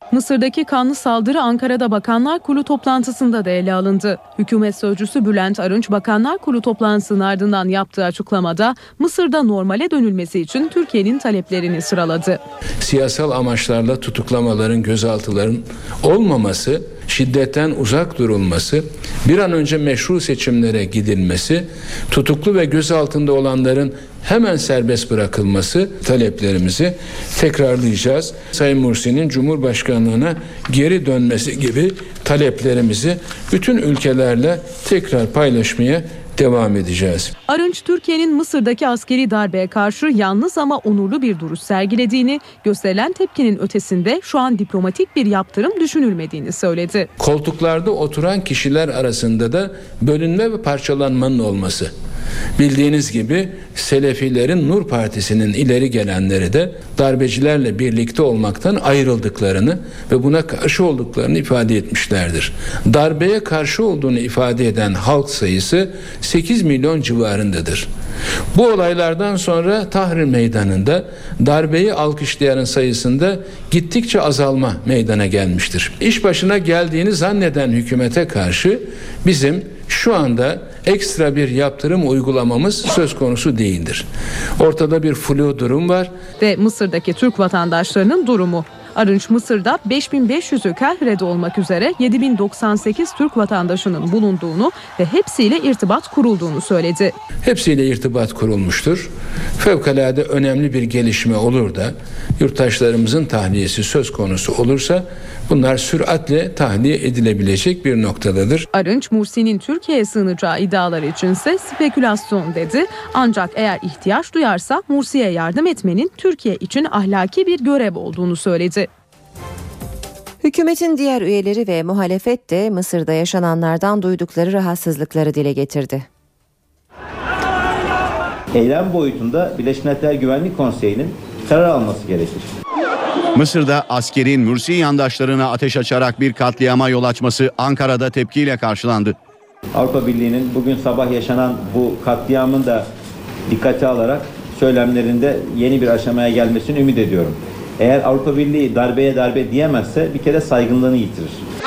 Mısır'daki kanlı saldırı Ankara'da Bakanlar Kurulu toplantısında da ele alındı. Hükümet sözcüsü Bülent Arınç Bakanlar Kurulu toplantısının ardından yaptığı açıklamada Mısır'da normale dönülmesi için Türkiye'nin taleplerini sıraladı. Siyasal amaçlarla tutuklamaların, gözaltıların olmaması, şiddetten uzak durulması, bir an önce meşru seçimlere gidilmesi, tutuklu ve gözaltında olanların hemen serbest bırakılması taleplerimizi tekrarlayacağız. Sayın Mursi'nin Cumhurbaşkanlığına geri dönmesi gibi taleplerimizi bütün ülkelerle tekrar paylaşmaya devam edeceğiz. Arınç Türkiye'nin Mısır'daki askeri darbeye karşı yalnız ama onurlu bir duruş sergilediğini, gösterilen tepkinin ötesinde şu an diplomatik bir yaptırım düşünülmediğini söyledi. Koltuklarda oturan kişiler arasında da bölünme ve parçalanmanın olması. Bildiğiniz gibi Selefilerin Nur Partisi'nin ileri gelenleri de darbecilerle birlikte olmaktan ayrıldıklarını ve buna karşı olduklarını ifade etmişlerdir. Darbeye karşı olduğunu ifade eden halk sayısı 8 milyon civarındadır. Bu olaylardan sonra Tahrir Meydanı'nda darbeyi alkışlayanın sayısında gittikçe azalma meydana gelmiştir. İş başına geldiğini zanneden hükümete karşı bizim şu anda ekstra bir yaptırım uygulamamız söz konusu değildir. Ortada bir flu durum var. Ve Mısır'daki Türk vatandaşlarının durumu. Arınç Mısır'da 5500'ü Kahire'de olmak üzere 7098 Türk vatandaşının bulunduğunu ve hepsiyle irtibat kurulduğunu söyledi. Hepsiyle irtibat kurulmuştur. Fevkalade önemli bir gelişme olur da yurttaşlarımızın tahliyesi söz konusu olursa bunlar süratle tahliye edilebilecek bir noktadadır. Arınç Mursi'nin Türkiye'ye sığınacağı iddialar içinse spekülasyon dedi. Ancak eğer ihtiyaç duyarsa Mursi'ye yardım etmenin Türkiye için ahlaki bir görev olduğunu söyledi. Hükümetin diğer üyeleri ve muhalefet de Mısır'da yaşananlardan duydukları rahatsızlıkları dile getirdi. Eylem boyutunda Birleşmiş Milletler Güvenlik Konseyi'nin karar alması gerekir. Mısır'da askerin Mürsi yandaşlarına ateş açarak bir katliama yol açması Ankara'da tepkiyle karşılandı. Avrupa Birliği'nin bugün sabah yaşanan bu katliamın da dikkate alarak söylemlerinde yeni bir aşamaya gelmesini ümit ediyorum. Eğer Avrupa Birliği darbeye darbe diyemezse bir kere saygınlığını yitirir.